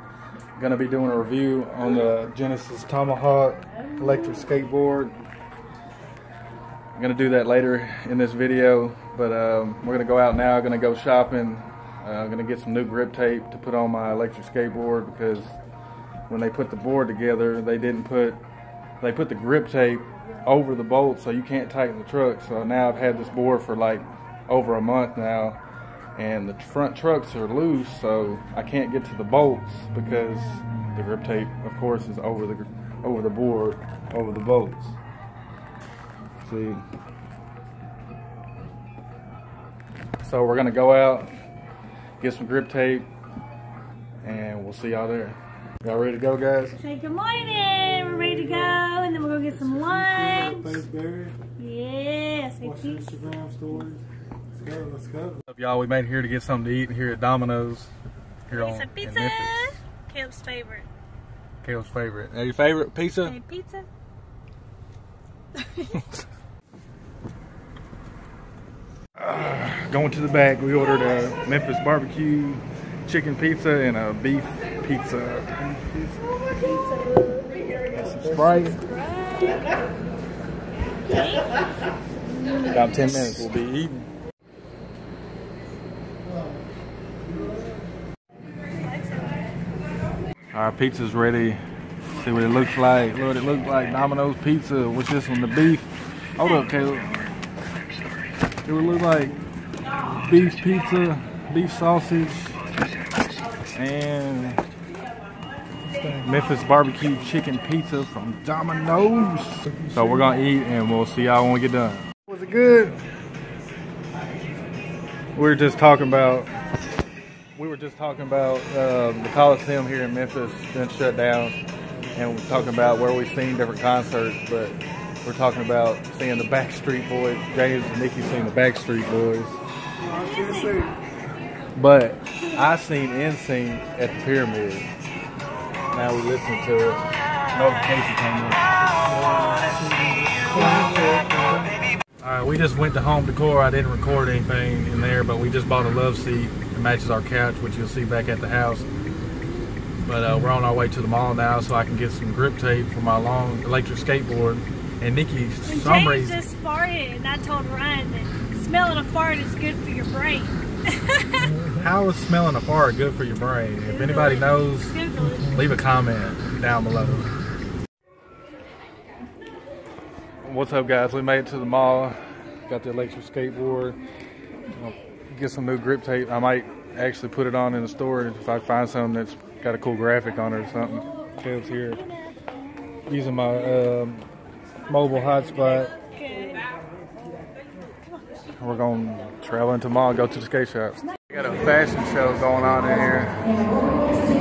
Gonna be doing a review on the Genesis Tomahawk electric skateboard. I'm gonna do that later in this video, but um, we're gonna go out now. Gonna go shopping. Uh, I'm gonna get some new grip tape to put on my electric skateboard because when they put the board together, they didn't put they put the grip tape over the bolt so you can't tighten the truck. So now I've had this board for like over a month now and the front trucks are loose so I can't get to the bolts because the grip tape of course is over the over the board over the bolts. See. So we're gonna go out, get some grip tape, and we'll see y'all there. Y'all ready to go, guys? Say good morning. We're ready to go, and then we'll go get some lunch. Thanks, Barry. Yeah, say Watch peace. Instagram stories. Let's go, let's go. Up, y'all? We made here to get something to eat here at Domino's. Here Get on some pizza. Memphis. Caleb's favorite. Caleb's favorite. Now, your favorite pizza? Say pizza. Going to the back, we ordered a Memphis barbecue chicken pizza and a beef pizza. Got some Sprite. About 10 minutes, we'll be eating. Our pizza's ready. See what it looks like. Look what it looks like. Domino's pizza. What's this one? The beef. Hold up, Caleb. It would look like beef pizza, beef sausage, and Memphis barbecue chicken pizza from Domino's. So we're gonna eat and we'll see y'all when we get done. Was it good? We were just talking about. We were just talking about uh, the Coliseum here in Memphis been shut down, and we're talking about where we've seen different concerts, but we're talking about seeing the Backstreet Boys. James and Nikki seen the Backstreet Boys. But I seen NSYNC at the Pyramid. Now we listen to it. Notification came up. Alright, we just went to home decor. I didn't record anything in there, but we just bought a love seat. It matches our couch, which you'll see back at the house. But uh, we're on our way to the mall now, so I can get some grip tape for my long electric skateboard. And Nikki, for When some James reason, just farted, and I told Ryan that smelling a fart is good for your brain. how is smelling a fart good for your brain? If anybody knows, Google it. leave a comment down below. What's up, guys? We made it to the mall. Got the electric skateboard. Get some new grip tape. I might actually put it on in the store if I find something that's got a cool graphic on it or something. Caleb's here using my um, mobile hotspot. We're going to travel in tomorrow and go to the skate shops. We got a fashion show going on in here.